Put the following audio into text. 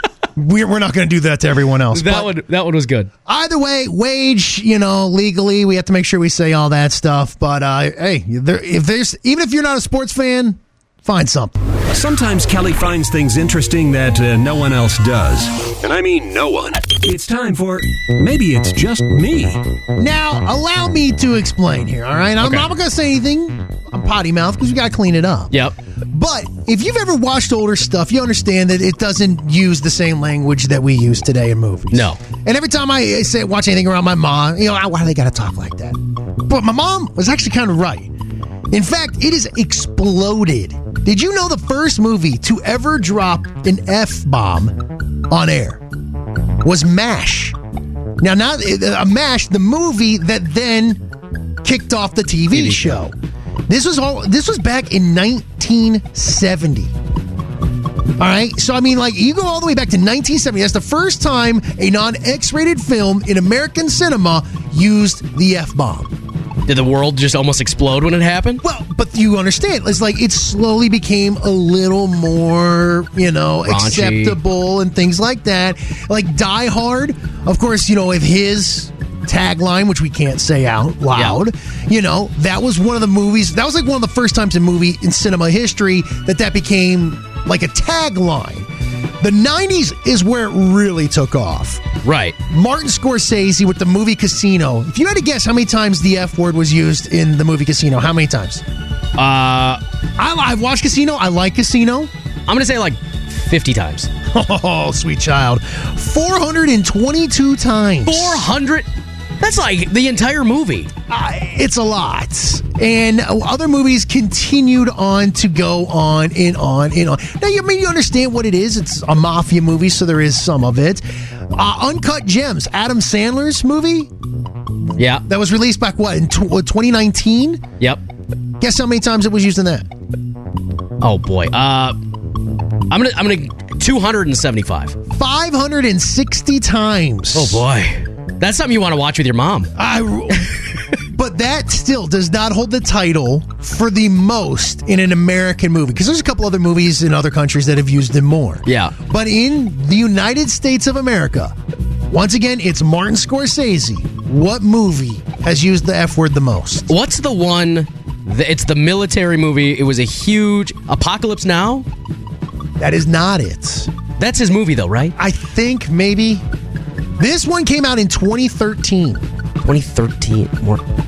we're, we're not going to do that to everyone else. that but- one, that one was good. either way, wage, you know, legally, we have to make sure we say all that stuff. But uh, hey, there, if there's even if you're not a sports fan, find something. Sometimes Kelly finds things interesting that uh, no one else does. And I mean no one. It's time for Maybe It's Just Me. Now, allow me to explain here. All right, I'm Okay. not gonna say anything. I'm potty mouth because we gotta clean it up. Yep. But if you've ever watched older stuff, you understand that it doesn't use the same language that we use today in movies. No. And every time I uh, say watch anything around my mom, you know, "Ah, why do they got to talk like that? But my mom was actually kind of right. In fact, it is exploded. Did you know the first movie to ever drop an F bomb on air was MASH? Now, not uh, uh, MASH, the movie that then kicked off the TV show. This was all. This was back in 1970. All right, so I mean, like you go all the way back to 1970. That's the first time a non-X-rated film in American cinema used the F-bomb. Did the world just almost explode when it happened? Well, but you understand, it's like it slowly became a little more, you know, Raunchy. acceptable and things like that. Like Die Hard, of course, you know, if his tagline, which we can't say out loud, you know, that was one of the movies. That was like one of the first times in movie in cinema history that that became like a tagline. The 90s is where it really took off. Right. Martin Scorsese with the movie Casino. If you had to guess how many times the F word was used in the movie Casino, how many times? Uh, I, I've watched Casino. I like Casino. I'm gonna say like 50 times. Oh, sweet child. 422 times. 400. That's like the entire movie. Uh, it's a lot. And other movies continued on to go on and on and on. Now, you I mean you understand what it is? It's a mafia movie, so there is some of it. Uh, Uncut Gems, Adam Sandler's movie Yeah. that was released back, what, in tw- uh, 2019? Yep. Guess how many times it was used in that? Oh boy. Uh, I'm gonna I'm gonna 275. 560 times. Oh, boy. That's something you want to watch with your mom. I, but that still does not hold the title for the most in an American movie because there's a couple other movies in other countries that have used them more. Yeah. But in the United States of America, once again, it's Martin Scorsese. What movie has used the F word the most? What's the one? that- It's the military movie. It was a huge Apocalypse Now. That is not it. That's his movie though, right? I think maybe this one came out in 2013. 2013. More.